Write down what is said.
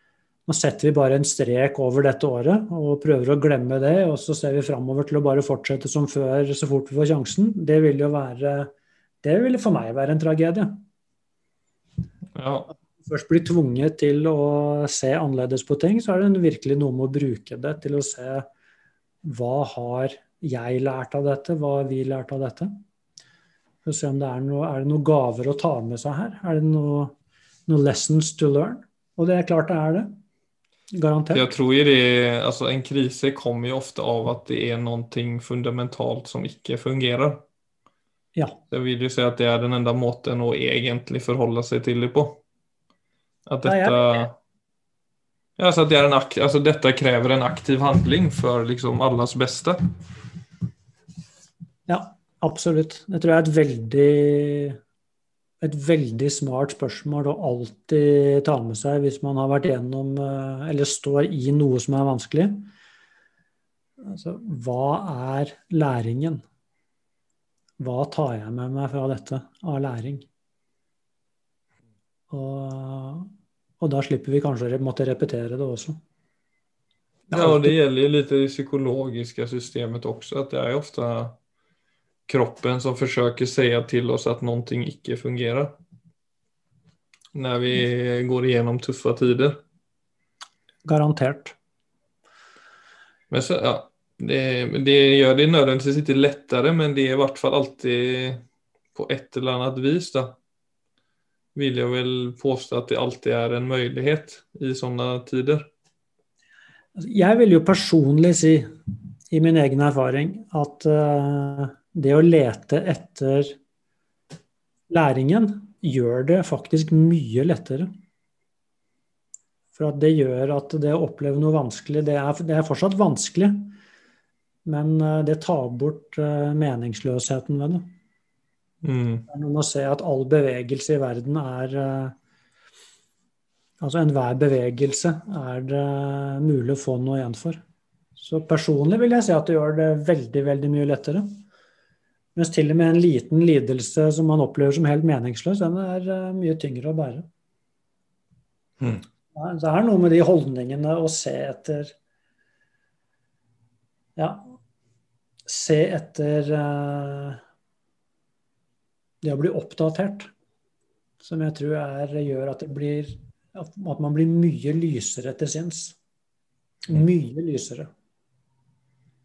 Nå setter vi bare en strek over dette året og prøver å glemme det, og så ser vi framover til å bare fortsette som før så fort vi får sjansen. Det vil jo være Det ville for meg være en tragedie. Ja. Først blir tvunget til å se annerledes på ting, så er det virkelig noe med å bruke det til å se hva har jeg lært av dette, hva har vi lært av dette? For å se om det er noe, er det noen gaver å ta med seg her. Er det noen noe lessons to learn? Og det er klart det er det. Garantert. Jeg tror det, altså En krise kommer jo ofte av at det er noe fundamentalt som ikke fungerer. Ja. Jeg vil jo si at det er den enda måten å egentlig forholde seg til det på. At dette ja, altså at det en altså, dette krever en aktiv handling for liksom alles beste. Ja, absolutt. Det tror jeg er et veldig et veldig smart spørsmål å alltid ta med seg hvis man har vært gjennom eh, eller står i noe som er vanskelig. Altså, hva er læringen? Hva tar jeg med meg fra dette av læring? Og, og da slipper vi kanskje å måtte repetere det også. Ja, og det gjelder jo litt det psykologiske systemet også. At det er ofte kroppen som forsøker å si til oss at noe ikke fungerer. Når vi går igjennom tuffa tider. Garantert. Men så, ja, det, det gjør det nødvendigvis ikke lettere, men det er i hvert fall alltid på et eller annet vis då. Vill jag väl påstå att det alltid är en möjlighet i sånne tider. Jeg vil jo personlig si, i min egen erfaring, at uh, det å lete etter læringen gjør det faktisk mye lettere. For at det gjør at det å oppleve noe vanskelig, det er, det er fortsatt vanskelig. Men uh, det tar bort uh, meningsløsheten ved det. Mm. Det er noe med å se at all bevegelse i verden er Altså enhver bevegelse er det mulig å få noe igjen for. Så personlig vil jeg si at det gjør det veldig, veldig mye lettere. Mens til og med en liten lidelse som man opplever som helt meningsløs, den er uh, mye tyngre å bære. Mm. Det er noe med de holdningene å se etter Ja, se etter uh, det å bli oppdatert, som jeg tror er, gjør at det blir at man blir mye lysere til sinns. Mye lysere.